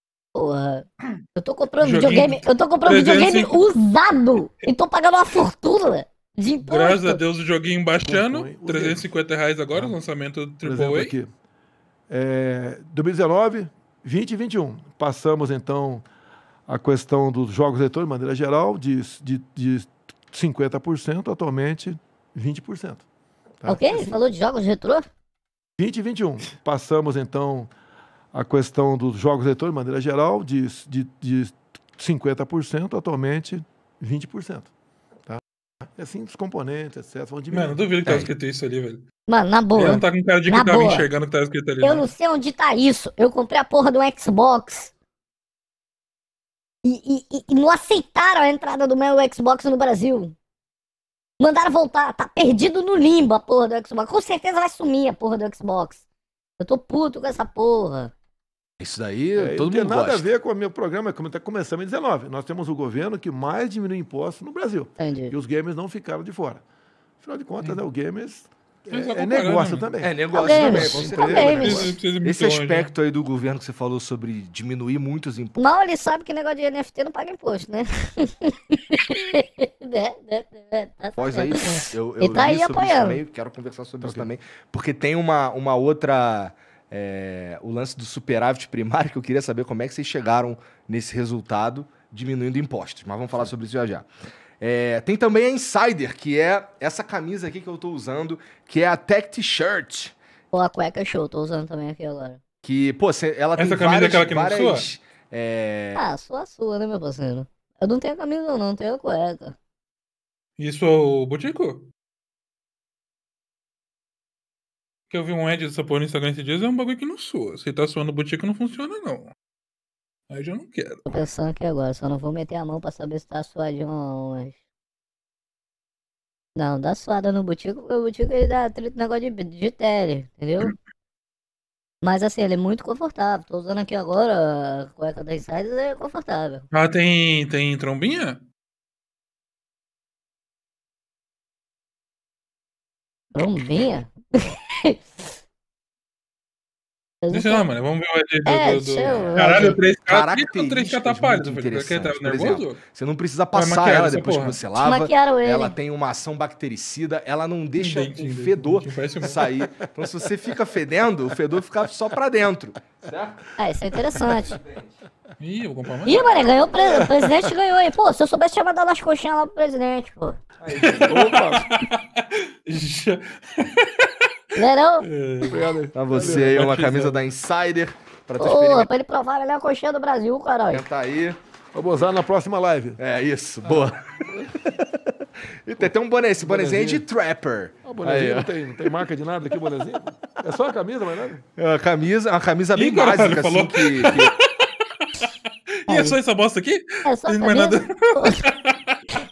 Porra. Eu tô comprando Joguinho videogame. Eu tô comprando 305. videogame usado. E tô pagando uma fortuna de imposto. Graças a Deus o joguinho baixando. Compõe o 350 reais agora, o lançamento exemplo, AAA. aqui. É, 2019, 20 e 21. Passamos, então, a questão dos jogos eletrônicos, de maneira geral, de, de, de 50%, atualmente 20%. Tá? Ok? Falou de jogos retrô? 20 e 21. Passamos, então, a questão dos jogos eletrônicos, de maneira geral, de, de, de 50%, atualmente 20%. Tá? E assim, os componentes, etc. Vão diminuir. Mano, duvido que tava escrito isso ali, velho. Mano, na boa. não tá com cara de que Na tava boa. enxergando o que tava escrito ali. Eu não. não sei onde tá isso. Eu comprei a porra do Xbox. E, e- e- e não aceitaram a entrada do meu Xbox no Brasil. Mandaram voltar. Tá perdido no limbo a porra do Xbox. Com certeza vai sumir a porra do Xbox. Eu tô puto com essa porra. Isso daí, É, todo não tem mundo nada gosta. a ver com o meu programa, como está começando em 19. Nós temos o governo que mais diminui impostos no Brasil. Entendi. E os gamers não ficaram de fora. Afinal de contas, né, o gamers é, é negócio né? também. É, negócio Tá também, né? muito Esse né? aspecto aí do governo que você falou sobre diminuir muito os impostos. Mal ele sabe que negócio de NFT não paga imposto, né? né, tá Após aí, eu, eu E tá li aí sobre isso apoiando. também, quero conversar sobre isso também, porque tem uma, uma outra, é, o lance do superávit primário, que eu queria saber como é que vocês chegaram nesse resultado, diminuindo impostos, mas vamos falar sobre isso já já. É, tem também a Insider, que é essa camisa aqui que eu tô usando, que é a Tech T-Shirt, Pô, a cueca é show, tô usando também aqui agora. que, pô, cê- ela tem Essa camisa é várias, aquela que não é várias, é, Ah, só a sua, né, meu parceiro? Eu não tenho camisa, não, tenho a cueca. Isso é o Butico? Que eu vi um ad dessa porra no Instagram esses dias, é um bagulho que não soa. Se tá suando o Butico, não funciona, não. Aí eu já não quero. Tô pensando aqui agora, só não vou meter a mão pra saber se tá suadinho ou não, mas... Não, dá suada no butico, porque o butico ele dá trito negócio de, de tele, entendeu? Mas assim, ele é muito confortável. Tô usando aqui agora a cueca da Insiders, é confortável. Ah, tem, tem trombinha? Eu não Deixa lá, mano. Vamos ver o ad do. É, do, do... eu- Caralho, o 3K. Por que o 3K Características tá pálido, ele tá nervoso? Você não precisa passar ela depois porra. que você lava. Maquiaram ele. Ela tem uma ação bactericida, ela não deixa Entendi, o fedor entendi. Sair. Então, se você fica fedendo, o fedor fica só pra dentro. Certo? Ah, isso é interessante. Ih, eu vou comprar mais. Ih, mano, ganhou o, pre- o presidente ganhou aí. Pô, se eu soubesse tinha mandado as coxinhas lá pro presidente, pô. Opa, Já- Não é não? obrigado aí. Pra você aí, uma camisa da Insider. Pra experimentar pra ele provar a melhor coxinha do Brasil, caralho. aí. Vamos usar na próxima live. É isso, boa. e tem até um boné, esse bonezinho é de Trapper. Ó, O bonezinho Aí, não, tem, não tem marca de nada aqui, o bonezinho. É só a camisa, mas nada. É uma camisa, uma camisa bem Ih, básica, assim, falou. que, que- Ih, é só essa bosta aqui? É só Não tem nada.